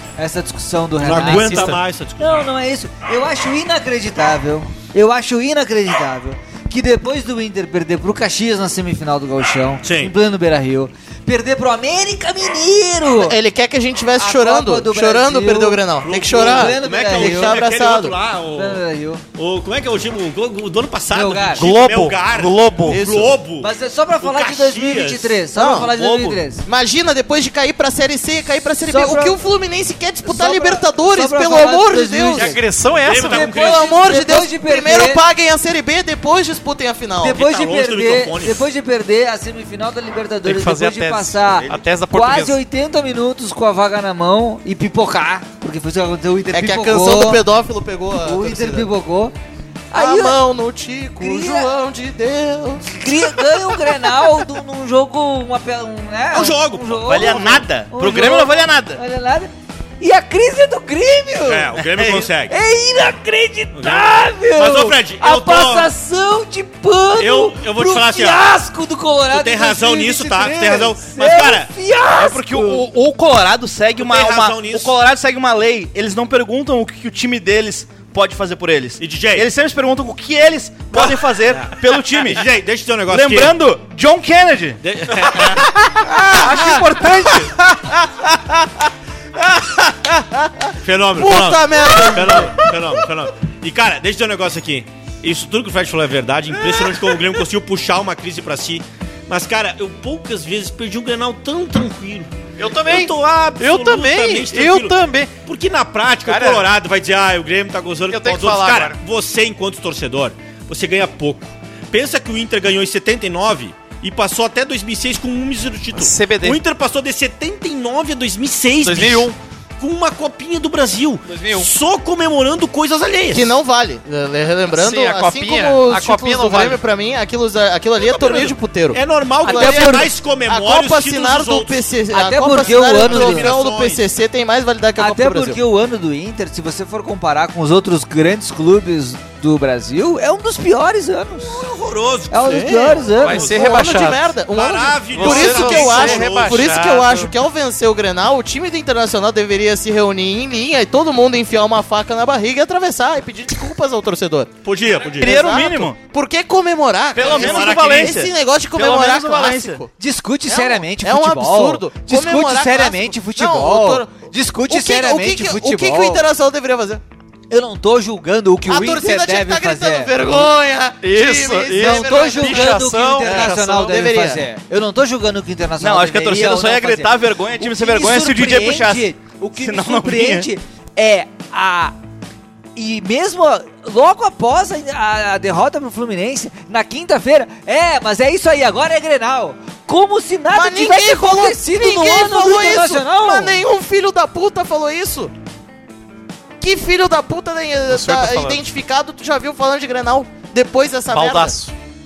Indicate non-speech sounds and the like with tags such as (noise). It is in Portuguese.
essa discussão do Não Renato. aguenta mais essa discussão. Não, não é isso. Eu acho inacreditável. Eu acho inacreditável que depois do Inter perder pro Caxias na semifinal do Gauchão, Sim. em pleno Beira-Rio, perder pro América Mineiro. É, Ele quer que a gente A estivesse Copa chorando. do Chorando Brasil. perdeu o Grenal. Tem que chorar. Pleno Como é que é o time Beira-Rio. Tá aquele abraçado. outro lá? O, Pleno Beira-Rio. o- como é que é o time? O, glo- o do ano passado? Melgar. O time Globo. Melgar. Globo. Isso. Globo. Mas é só pra O falar de Caxias. 2023. Só pra Não, falar de bobo. 2023. Imagina depois de cair pra Série C, cair pra Série Só B. pra- O que o Fluminense quer disputar só pra- Libertadores, só pra pelo falar de amor de 2000. Deus. Que agressão é essa? Lembra da meu? conquista? Pelo amor de Depois Deus, de perder- primeiro paguem a Série B, depois disputem a final. Depois de, Ele tá longe do perder, microfone. depois de perder a semifinal da Tem Libertadores, que fazer depois a de tese. passar A tese da quase portuguesa. 80 minutos com a vaga na mão e pipocar, porque foi isso que aconteceu, o Inter É que a pipocou, canção do pedófilo pegou a. o torcida. Inter pipocou, Ah, A aí mão no Tico, Cria- João de Deus. cria- ganha um Grenal do- num jogo, uma, pe- um, né, É um jogo. um pô. valia nada. Um Pro Grêmio jogo. não valia nada. Olha lá, e a crise é do Grêmio! (laughs) É, o Grêmio consegue. É inacreditável! Mas, ô, Fred, a eu tô- passação de pano Eu- eu vou te pro falar assim, ó. fiasco do Colorado. Tu tem em razão nisso, tá? 2023. Tu tem razão. Mas, É um cara, fiasco. É porque o, o- o Colorado segue uma, tem uma- razão nisso. o Colorado segue uma lei. Eles não perguntam o que, que o time deles pode fazer por eles. E DJ? Eles sempre perguntam o que eles podem fazer pelo time. (laughs) Gente, deixa eu dizer um negócio aqui. Lembrando, John Kennedy. Ah, acho importante. (laughs) Fenômeno. Puta merda! Fenômeno, fenômeno, fenômeno. E cara, deixa eu dizer um negócio aqui. Isso tudo que o Fred falou é verdade. Impressionante como o Grêmio conseguiu puxar uma crise pra si. Mas, cara, eu poucas vezes perdi um Grenal tão tranquilo. Eu também. Eu tô absolutamente Eu também. tranquilo. Eu também. Porque na prática Cara, o Colorado vai dizer, ah, o Grêmio tá gozando eu com tenho os que outros." falar Cara, agora. você enquanto torcedor, você ganha pouco. Pensa que o Inter ganhou em 79 e passou até 2006 com um mísero título. CBD. O Inter passou de 79 a 2006, 2001. bicho, com uma copinha do Brasil. 2001. Só comemorando coisas alheias. Que não vale. Le- Relembrando, Sim, a assim copinha- como os a títulos copinha não do Grêmio, vale. pra mim, aquilo, aquilo ali é torneio de puteiro. É normal que Até você por- mais a comemore Copa os títulos Sinar dos do outros. PCC. Até a Copa porque o Sinar ano do do- troféu do PCC tem mais validade que a Até Copa do porque Brasil. o ano do Inter, se você for comparar com os outros grandes clubes do Brasil, é um dos piores anos. Horroroso. É um dos Sim. piores anos. Vai ser Um ano de rebaixado. merda. Um ano de... Maravilhoso. Por isso Você que não eu vai acho, ser por isso que eu rebaixado. acho que ao vencer o Grenal, o time do Internacional deveria se reunir em linha e todo mundo enfiar uma faca na barriga e atravessar e pedir desculpas ao torcedor. Podia, podia. Queria o Exato. mínimo. Por que comemorar? Pelo cara? menos Esse o Valência. Esse negócio de Pelo comemorar menos o Valência. clássico. Discute É um- seriamente é um futebol. absurdo. Discute Comemorar seriamente clássico. Não, futebol. doutor, Discute O que, o, que, seriamente que- o que futebol. que o Internacional deveria fazer? Eu não tô julgando o que a o Inter torcida tinha que deve estar gritando fazer. vergonha. Isso, time, isso. Não tô julgando o que Pichação, o Internacional é, deve deveria. fazer. Eu não tô julgando o que o Internacional Não, acho que a deveria torcida ou só não ia gritar fazer. vergonha, time O sem que me vergonha se o DJ surpreende- puxasse. O que me Senão não surpreende é a... E mesmo a- logo após a, a- a derrota pro Fluminense, na quinta-feira, é, mas é isso aí, agora é Grenal. Como se nada Mas tivesse ninguém falou, acontecido no ninguém ano do falou isso. Internacional. Mas nenhum filho da puta falou isso. Que filho da puta né, sei o que tá eu tô falando. identificado tu já viu falando de Grenal depois dessa merda? Baldaço.